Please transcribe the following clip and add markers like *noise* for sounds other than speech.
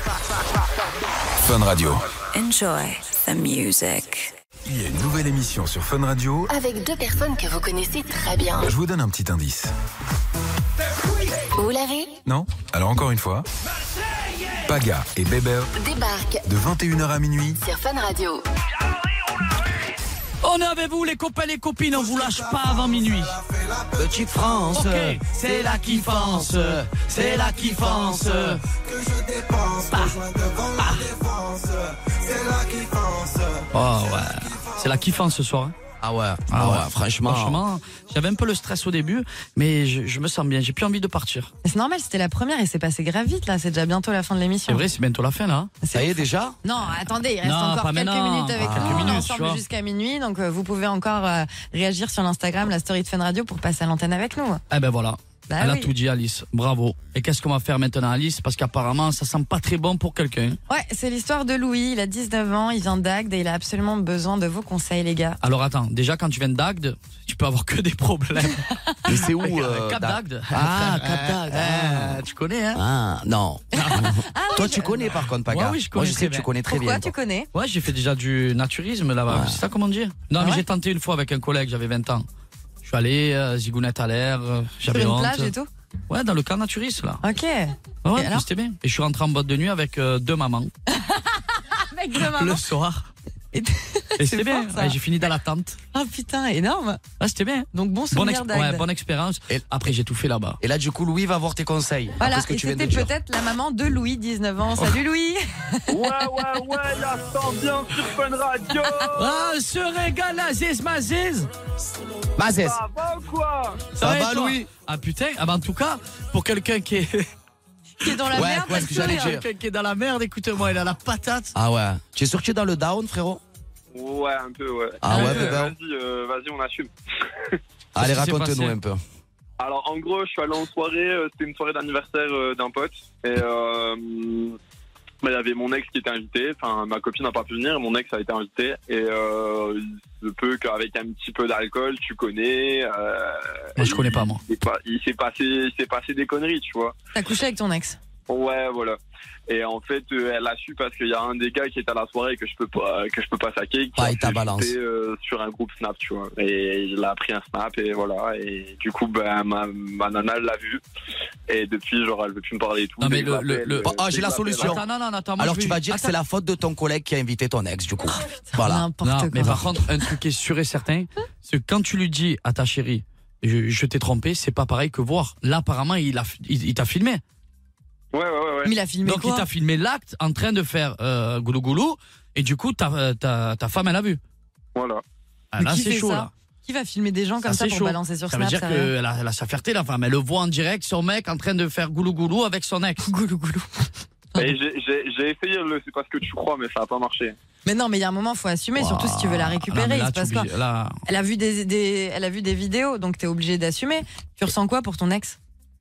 Fun Radio. Enjoy the music. Il y a une nouvelle émission sur Fun Radio. avec deux personnes que vous connaissez très bien. Je vous donne un petit indice. Vous l'avez Non Alors encore une fois. Paga et Bébert Débarque de 21h à minuit. sur Fun Radio. On est avec vous les copains les copines, on vous lâche pas avant minuit. Petite France, Ok, c'est la kiffance, c'est la kiffance. que je dépense. Rejoins devant la défense. C'est là qui pense. Oh ouais. C'est la kiffance ce soir. hein. Ah ouais, ah ouais, franchement. Franchement, j'avais un peu le stress au début, mais je, je me sens bien, j'ai plus envie de partir. Mais C'est normal, c'était la première et c'est passé grave vite là, c'est déjà bientôt la fin de C'est l'émission. vrai, c'est bientôt la fin là. Ça y est déjà Non, attendez, il reste Non, pas encore quelques maintenant. minutes avec Ah, nous, quelques on est minutes, tu vois. ensemble jusqu'à minuit, donc euh, vous pouvez encore euh, réagir sur l'Instagram, la story de Fun Radio pour passer à l'antenne avec nous. Eh ben voilà. Bah Elle a oui. tout dit Alice, bravo. Et qu'est-ce qu'on va faire maintenant Alice Parce qu'apparemment ça sent pas très bon pour quelqu'un. Ouais, c'est l'histoire de Louis, il a 19 ans, il vient d'Agde et il a absolument besoin de vos conseils les gars. Alors attends, déjà quand tu viens d'Agde, tu peux avoir que des problèmes. Mais c'est où euh, Cap Dan- d'Agde. Ah, Cap d'Agde. Eh, Tu connais hein Ah, non. *laughs* Toi, tu connais par contre, Paga. Ouais, oui, je Moi, connais je très sais que tu bien. connais très Pourquoi bien. tu toi. connais Ouais, j'ai fait déjà du naturisme là-bas. C'est ça comment dire Non, Ah mais ouais j'ai tenté une fois avec un collègue, j'avais 20 ans. Je suis allé, euh, zigounette à l'air, euh, Sur j'avais une honte. plage et tout Ouais, dans le camp naturiste là. *laughs* Ok. Ouais, Et puis alors c'était bien. Et je suis rentré en boîte de nuit avec euh, deux *laughs* mamans Avec deux mamans. le soir. Et- Et c'était bien. fort, ça. Ouais, j'ai fini dans la tente. Oh putain, énorme. Ouais, c'était bien. Donc bon Bonne, souvenir exp- d'Agde. ouais, bonne expérience. Et- Après, j'ai tout fait là-bas. Et là, du coup, Louis va voir tes conseils. Voilà, après ce que et tu viens de c'était dire. peut-être la maman de Louis, 19 ans. Salut Louis *laughs* Ouais, ouais, ouais, la bien sur Fun *laughs* Radio Ah, se régale, Aziz Maziz. Mazès. Ça va ou quoi Ça et bah va, toi Louis Ah putain, ah, bah, en tout cas, pour quelqu'un qui est, qui est dans la Ouais, merde. quoi, ce *laughs* que j'allais parce dire. quelqu'un qui est dans la merde, écoute-moi, il a la patate. Ah ouais. Tu es sûr que tu es dans le down, frérot Ouais, un peu, ouais. Ah ouais, Euh, bébé. Vas-y, euh, vas-y, on assume. Allez, Qu'est-ce qui s'est raconte-nous passé un peu. Alors, en gros, je suis allé en soirée, euh, c'était une soirée d'anniversaire euh, d'un pote, et euh, bah, il y avait mon ex qui était invité, enfin, ma copine n'a pas pu venir, mon ex a été invité, et euh, il se peut qu'avec un petit peu d'alcool, tu connais... euh, Moi, je connais pas, moi. il s'est pas- Il s'est passé, il s'est passé des conneries, tu vois. que T'as couché avec ton ex. Ouais, voilà. Et en fait, euh, elle a su parce qu'il y a un des gars qui est à la soirée et que je peux pas, que je peux pas saquer, qui Ah, a il t'a fait balance. shooter, euh, sur un groupe Snap, tu vois. Et il a pris un Snap et voilà. Et du coup, ben, ma, ma nana elle l'a vu. Et depuis, genre, elle veut plus me parler et tout. Non, mais Dès que le- je l'appelle, le- oh, le- Ah, j'ai euh, dès que la je l'appelle, solution. elle- Attends, non, non, attends, moi, Alors, je tu vais- vas dire que c'est la faute de ton collègue qui a invité ton ex, du coup. Voilà. N'importe Oh, Non, quoi. mais par contre, un truc qui est sûr et certain, c'est que quand tu lui dis à ta chérie, je, je t'ai trompé, c'est pas pareil que voir. Là, apparemment, il a il, il t'a filmé. Ouais, ouais, ouais. ouais. Mais il a filmé Donc, il quoi t'a filmé l'acte en train de faire euh, goulou goulou, et du coup, ta, euh, ta, ta femme, elle a vu. Voilà. Ah, Mais Là, qui c'est fait chaud, ça là. Qui va filmer des gens Ça, comme ça c'est pour chaud. balancer sur Ça veut Snap euh dire qu'elle a, elle a sa fierté, la femme. Elle le voit en direct, son mec, en train de faire goulou goulou avec son ex. *laughs* Goulou goulou. Et j'ai- j'ai j'ai essayé le, c'est parce que tu crois, mais ça a pas marché. Mais non, mais il y a un moment, faut assumer, surtout si tu veux la Ouah. Non, récupérer. Ah, mais il là, se passe tu quoi oublies- là, Elle a vu des, des- elle a vu des vidéos, donc t'es obligé d'assumer. Tu ressens quoi pour ton ex